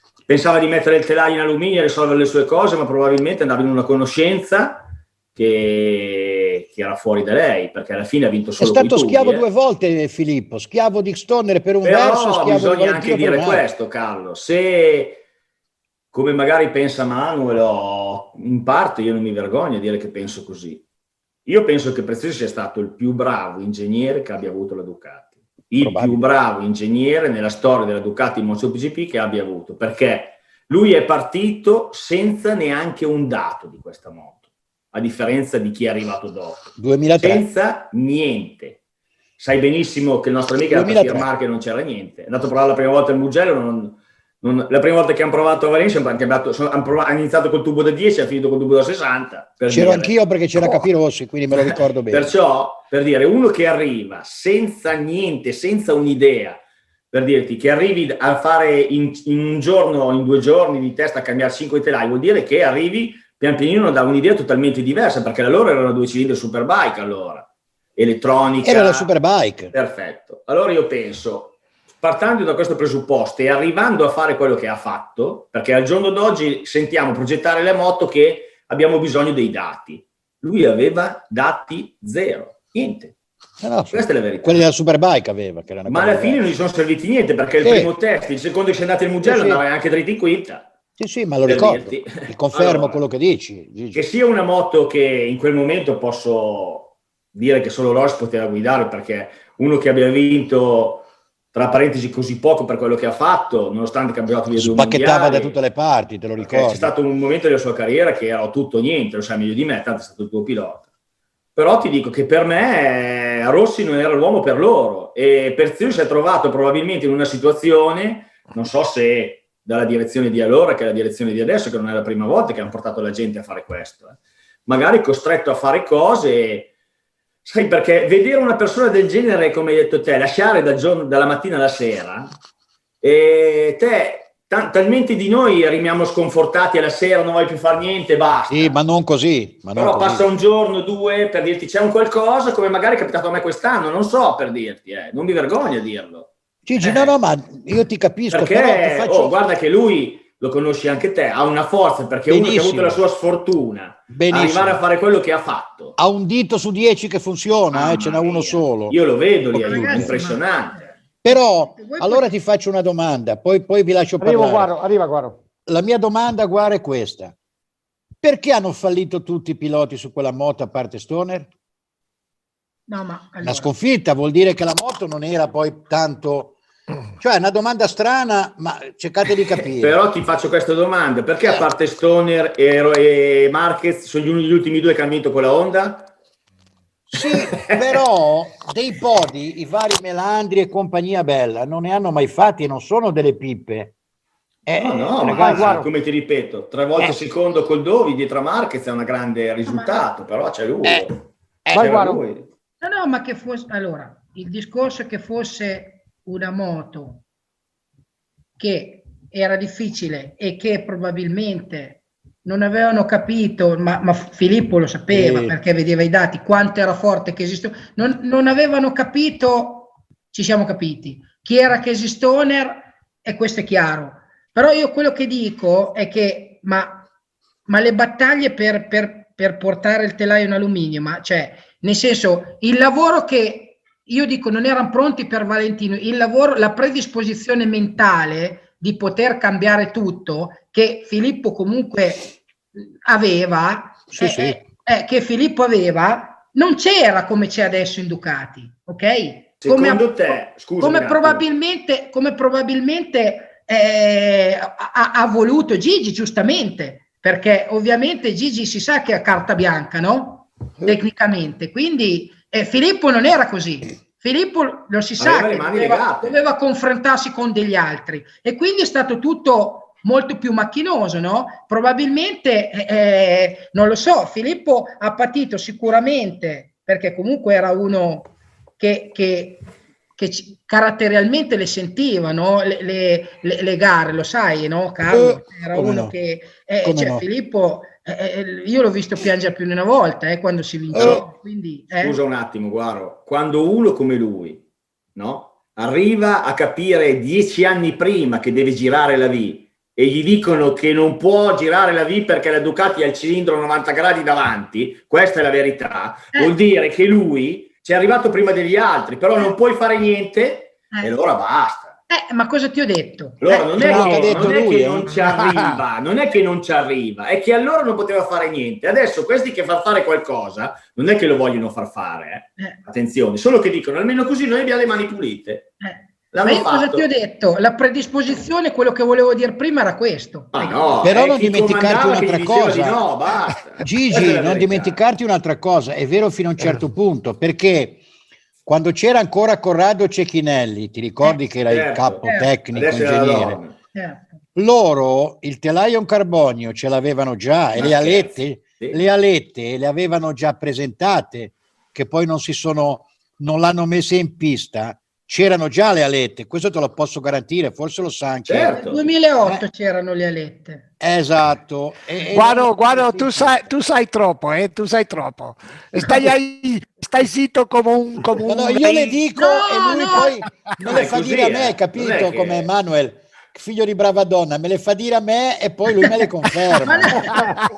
pensava di mettere il telaio in alluminio e risolvere le sue cose, ma probabilmente andava in una conoscenza che che era fuori da lei, perché alla fine ha vinto solo È stato schiavo eh. due volte Filippo, schiavo di Stoner per un Però verso, schiavo bisogna anche dire questo, Carlo. Se come magari pensa Manuel, in parte io non mi vergogno a dire che penso così. Io penso che Preziosi sia stato il più bravo ingegnere che abbia avuto la Ducati. Il più bravo ingegnere nella storia della Ducati in MotoGP che abbia avuto, perché lui è partito senza neanche un dato di questa moto a differenza di chi è arrivato dopo. 2003. Senza niente. Sai benissimo che il nostro amico era per firmare che non c'era niente. È andato a provare la prima volta il Mugello, non, non- la prima volta che hanno provato a Valencia hanno cambiato- sono- hanno, provato- hanno iniziato col tubo da 10 e hanno finito col tubo da 60. per C'ero dire. anch'io perché c'era Oh. Capirossi, quindi me lo ricordo bene. Perciò, per dire, uno che arriva senza niente, senza un'idea, per dirti che arrivi a fare in, in un giorno, in due giorni di testa a cambiare 5 telai, vuol dire che arrivi pian pianino da un'idea totalmente diversa, perché la loro erano due cilindri superbike allora, elettronica. Era la Superbike. Perfetto. Allora io penso, partendo da questo presupposto e arrivando a fare quello che ha fatto, perché al giorno d'oggi sentiamo progettare le moto che abbiamo bisogno dei dati. Lui aveva dati zero, niente. Eh no, Questa è la verità. Quelli della Superbike aveva, era una Ma alla fine non gli sono serviti niente perché il Sì. primo test, il secondo che sei andato il Mugello Sì, sì. andava anche dritto in quinta. Sì, sì, ma lo ricordo. dirti. Ti confermo Allora, quello che dici. Gigi. Che sia una moto che in quel momento posso dire che solo Ross poteva guidare perché uno che abbia vinto tra parentesi così poco per quello che ha fatto, nonostante via due Spacchettava da tutte le parti, te lo ricordo. c'è stato un momento della sua carriera che era tutto niente, lo sai meglio di me, tanto è stato il tuo pilota. Però ti dico che per me eh, Rossi non era l'uomo per loro e Perzio si è trovato probabilmente in una situazione, non so se dalla direzione di allora che è la direzione di adesso, che non è la prima volta che hanno portato la gente a fare questo, eh. magari costretto a fare cose, sai perché vedere una persona del genere, come hai detto te, lasciare dal giorno- dalla mattina alla sera, e te, ta- talmente di noi rimaniamo sconfortati alla sera, non vuoi più fare niente, basta. Sì, ma non così. Ma non Però così. passa un giorno, due, per dirti c'è un qualcosa, come magari è capitato a me quest'anno, non so per dirti, eh. non mi vergogno a dirlo. Gigi, Eh. no, no, ma io ti capisco. Perché, però ti faccio- oh, guarda che lui, lo conosci anche te, ha una forza, perché è uno che ha avuto Benissimo. la sua sfortuna, Benissimo. arrivare a fare quello che ha fatto. Ha un dito su dieci che funziona, eh, ce n'è uno solo. Io lo vedo lì, Ma aiuto, ragazzi, impressionante. Però, Voi allora ti faccio una domanda, poi, poi vi lascio Arrivo, parlare. Guaro, arriva, Guaro. La mia domanda, guarda, è questa. Perché hanno fallito tutti i piloti su quella moto a parte Stoner? No, ma allora, Una sconfitta vuol dire che la moto non era poi tanto... Cioè, è una domanda strana, ma cercate di capire. Però ti faccio questa domanda, perché Eh. a parte Stoner e, Marquez sono gli, ultimi due che hanno vinto con la Honda? Sì, però dei podi, i vari Melandri e compagnia bella, non ne hanno mai fatti e non sono delle pippe. Eh, No, no, ragazzi, guarda. come ti ripeto, tre volte Eh. secondo col Dovi dietro a Marquez è un grande risultato, però c'è lui. Eh. Guaro. lui. no, no, ma che fosse allora il discorso è che fosse una moto che era difficile e che probabilmente non avevano capito, ma, ma Filippo lo sapeva Sì. perché vedeva i dati, quanto era forte che esisteva, non, non avevano capito, ci siamo capiti, chi era Casey Stoner e questo è chiaro. Però io quello che dico è che, ma, ma le battaglie per, per- per portare il telaio in alluminio, ma cioè, nel senso, il lavoro che io dico non erano pronti per Valentino, il lavoro, la predisposizione mentale di poter cambiare tutto, che Filippo comunque aveva, Sì, eh, sì. eh, eh, che Filippo aveva, non c'era come c'è adesso in Ducati, ok? Secondo te, scusami come probabilmente, come probabilmente eh, ha, ha voluto Gigi, giustamente, perché ovviamente Gigi si sa che ha carta bianca, no? Tecnicamente, quindi eh, Filippo non era così. Filippo lo si sa che doveva, doveva confrontarsi con degli altri e quindi è stato tutto molto più macchinoso, no? Probabilmente, eh, non lo so, Filippo ha patito sicuramente perché comunque era uno che, che- che caratterialmente le sentiva, no? le, le- le- le gare, lo sai, no, Carlo? Eh, Era come uno no. che... eh, cioè, no. Filippo, eh, eh, io l'ho visto piangere più di una volta eh, quando si vinceva, quindi... eh. Scusa un attimo, guardo, quando uno come lui, no? Arriva a capire dieci anni prima che deve girare la V e gli dicono che non può girare la V perché la Ducati ha il cilindro 90 gradi davanti, questa è la verità, Eh. vuol dire che lui ci è arrivato prima degli altri, però non puoi fare niente Eh. e allora basta. Eh, ma cosa ti ho detto? Allora Eh, non è, no, l'ha che, detto non, è lui, che eh. non ci arriva, non è che non ci arriva, è che allora non poteva fare niente. Adesso questi che fanno fare qualcosa non è che lo vogliono far fare, eh. eh, attenzione, solo che dicono almeno così noi abbiamo le mani pulite. eh. Ma io cosa fatto. ti ho detto? La predisposizione, quello che volevo dire prima era questo. Ma no, Però è non dimenticarti un'altra cosa. di no, è Gigi, non verità. dimenticarti un'altra cosa, è vero fino a un certo punto, perché quando c'era ancora Corrado Cecchinelli, ti ricordi che era il Certo. capo Certo. tecnico, Adesso ingegnere. Certo. Loro il telaio in carbonio ce l'avevano già e le alette, sì. le alette le avevano già presentate, che poi non si sono, non l'hanno messe in pista. C'erano già le alette, questo te lo posso garantire, forse lo sa anche. Certo. Nel 2008 c'erano le alette. Esatto. E- e- Guardo, guardo, tu sai, tu sai troppo, eh, tu sai troppo. Stai, ahí, stai zitto come un... Come No, un no, io le dico No, e lui no. poi me Non le fa così, dire a eh. me, è capito? che- Come Manuel, figlio di brava donna, me le fa dire a me e poi lui me le conferma.